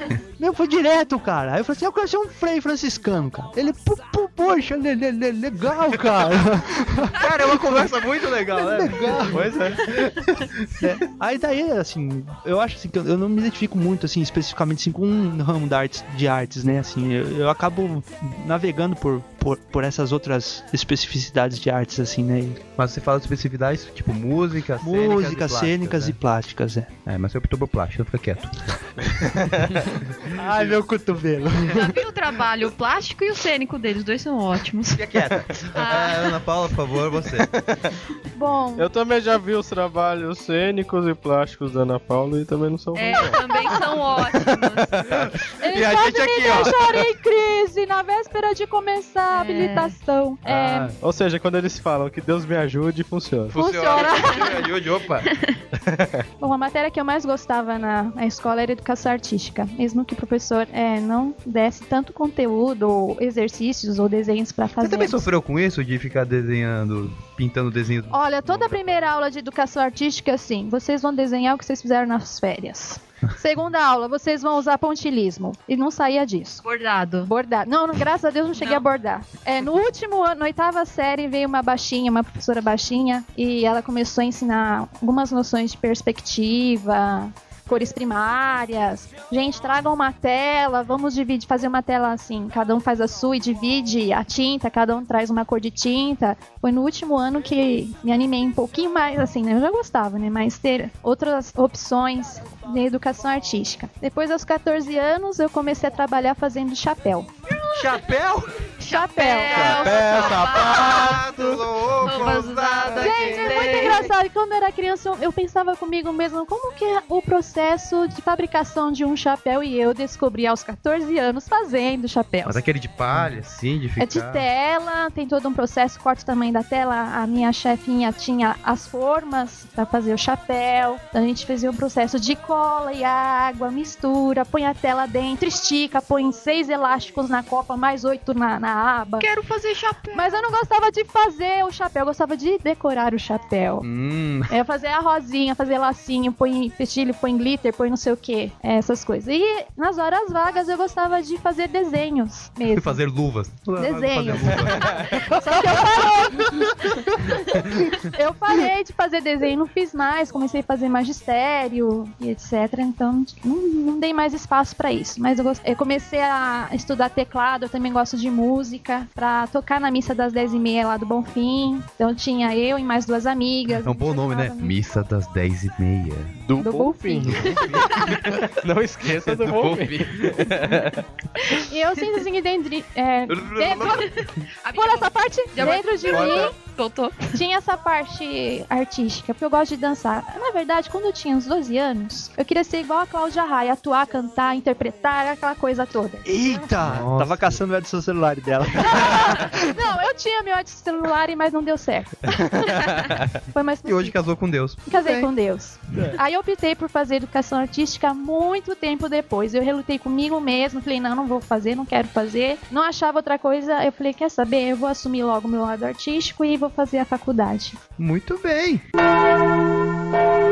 Meu, foi direto, cara. Aí eu falei assim: eu quero ser um frei franciscano, cara. Ele, "Pu- pu- poxa, le- le- le- legal, cara. Cara, é uma conversa muito legal, né? Pois é. É, aí daí, assim, eu acho assim, que eu, eu não me identifico muito, assim, especificamente assim, com um ramo da artes, de artes, né? Assim, eu, eu acabo navegando por, por, por essas outras especificidades de artes, assim, né? Mas você fala de especificidades tipo música, Músicas, plásticas, cênicas e né? plásticas, é. É, mas você optou por plástico, fica quieto. Ai, meu cotovelo. Já vi o trabalho, o plástico e o cênico deles, os dois são ótimos. Fica quieta. Ah. É, Ana Paula, por favor, você. Bom, Eu também já vi os trabalhos cênicos e plásticos da Ana Paula e também não são É, também são ótimos. eles e a quase gente tá- aqui, me ó. deixaram em crise na véspera de começar a habilitação. É, Ah, Ou seja, quando eles falam que Deus me ajude, funciona. Funciona. Ajude, opa. Bom, a matéria que eu mais gostava na, na escola era educação artística. Mesmo que o professor é, não desse tanto conteúdo, ou exercícios ou desenhos pra Você fazer. também sofreu com isso de ficar desenhando, pintando desenhos? Olha, toda a primeira aula de educação artística é assim: vocês vão desenhar o que vocês fizeram nas férias. Segunda aula, vocês vão usar pontilismo. E não saía disso. Bordado. Bordar. Não, não, graças a Deus não cheguei Não. a bordar. É, no último ano, na oitava série, veio uma baixinha, uma professora baixinha, e ela começou a ensinar algumas noções de perspectiva, cores primárias. Gente, tragam uma tela, vamos dividir, fazer uma tela assim, cada um faz a sua e divide a tinta, cada um traz uma cor de tinta. Foi no último ano que me animei um pouquinho mais, assim, né? Eu já gostava, né? Mas ter outras opções de educação artística. Depois, aos 14 anos, eu comecei a trabalhar fazendo chapéu. Chapéu? Chapéu! Chapéu, Sapatos, roupas usadas, Gente, é muito engraçado. Quando eu era criança, eu, eu pensava comigo mesmo como que é o processo de fabricação de um chapéu e eu descobri aos 14 anos fazendo chapéus. Mas é aquele de palha, assim, de ficar... É de tela, tem todo um processo, corta o tamanho da tela. A minha chefinha tinha as formas pra fazer o chapéu. A gente fazia um processo de cola e água, mistura, põe a tela dentro, estica, põe seis elásticos na copa, mais oito na, na na aba. Quero fazer chapéu. Mas eu não gostava de fazer o chapéu, eu gostava de decorar o chapéu. Hum, É fazer a rosinha, fazer lacinho, põe festilho, põe glitter, põe não sei o que, essas coisas. E nas horas vagas eu gostava de fazer desenhos fui mesmo. fazer luvas. Desenho. Fazer luvas. Só que eu parei. eu parei de fazer desenho, não fiz mais, comecei a fazer magistério e etc. Então não, não dei mais espaço pra isso. Mas eu, gost- eu comecei a estudar teclado, eu também gosto de música, pra tocar na missa das 10h30 lá do Bonfim. Então tinha eu e mais duas amigas. É um bom nome, né? Missa das 10 e meia. Do, Do Bonfim. Não esqueça do Wolfim. E eu sinto assim que dentro. É, dentro por Amiga, essa parte, Já dentro de mim, voltou. tinha essa parte artística, porque eu gosto de dançar. Na verdade, quando eu tinha uns 12 anos, eu queria ser igual a Cláudia Raia, atuar, cantar, interpretar, aquela coisa toda. Eita! Tava caçando o Edson no celular dela. Não, eu tinha meu ódio celular, mas não deu certo. Foi mais E hoje casou com Deus. Casei com Deus. Aí eu optei por fazer educação artística muito tempo depois. Eu relutei comigo mesmo, falei, não, não vou fazer, não quero fazer. Não achava outra coisa, eu falei, quer saber? Eu vou assumir logo o meu lado artístico e vou fazer a faculdade. Muito bem.